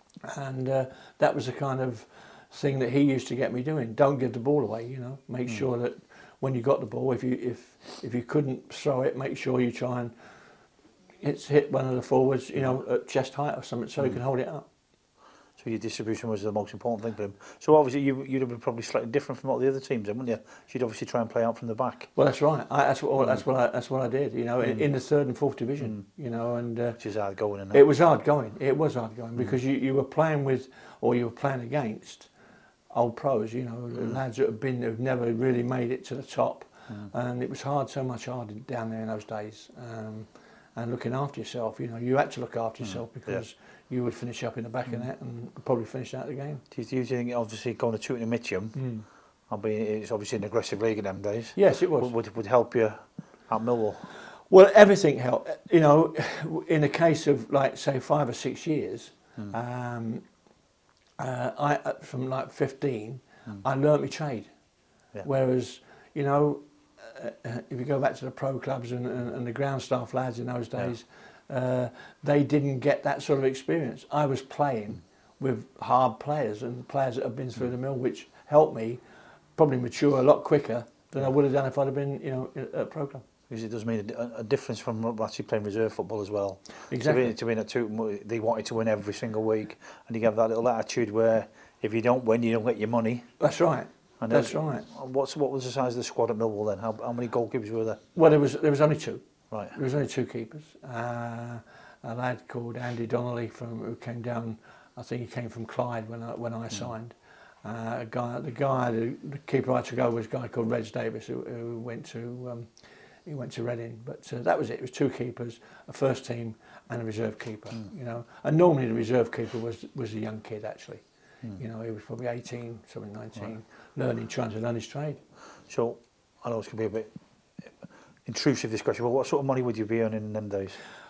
And uh, that was the kind of thing that he used to get me doing. Don't give the ball away, you know. Make mm. sure that when you got the ball, if you if if you couldn't throw it, make sure you try and it's hit one of the forwards, you know, at chest height or something, so mm. he can hold it up. So your distribution was the most important thing for him. So obviously you, you'd have been probably slightly different from what the other teams then, wouldn't you? So you'd obviously try and play out from the back, Well, that's right. I, that's what that's what I, that's what I did. You know, in, Mm. in the third and fourth division. You know, and uh, which is hard going in it was hard going. It was hard Mm. going because you, you were playing with or you were playing against old pros. You know, Mm. lads that have been who've never really made it to the top, and it was hard, so much harder down there in those days. Um, and looking after yourself, you know, you had to look after yourself Mm. yeah. because you would finish up in the back of net and probably finish out the game. Do you, do you think obviously going to Tooting and Mitcham, I mean, it's obviously an aggressive league in them days, Yes, it was. would, would, would help you at Millwall? Well, everything helped. You know, in a case of like say five or six years, um, uh, I uh, from like fifteen, I learnt my trade. Yeah. Whereas, you know, if you go back to the pro clubs and, and, and the ground staff lads in those Yeah. days, uh, they didn't get that sort of experience. I was playing with hard players and players that have been through the mill, which helped me probably mature a lot quicker than I would have done if I'd have been, you know, at a pro club. Because it does mean a, a difference from actually playing reserve football as well. Exactly. To be at Tooting, they wanted to win every single week, and you have that little attitude where if you don't win, you don't get your money. That's right. And That's then- right. What's what was the size of the squad at Millwall then? How, how many goalkeepers were there? Well, there was there was only two. Right. There was only two keepers. Uh, a lad called Andy Donnelly from who came down. I think he came from Clyde when I when I signed. Uh, a guy, the guy, the, the keeper I took over was a guy called Reg Davis who, who went to um, he went to Reading. But uh, that was it. It was two keepers, a first team and a reserve keeper. You know, and normally the reserve keeper was was a young kid actually. You know, he was probably 18, something 19, learning, trying to learn his trade. So I know it's going to be a bit intrusive this question, but what sort of money would you be earning in them days?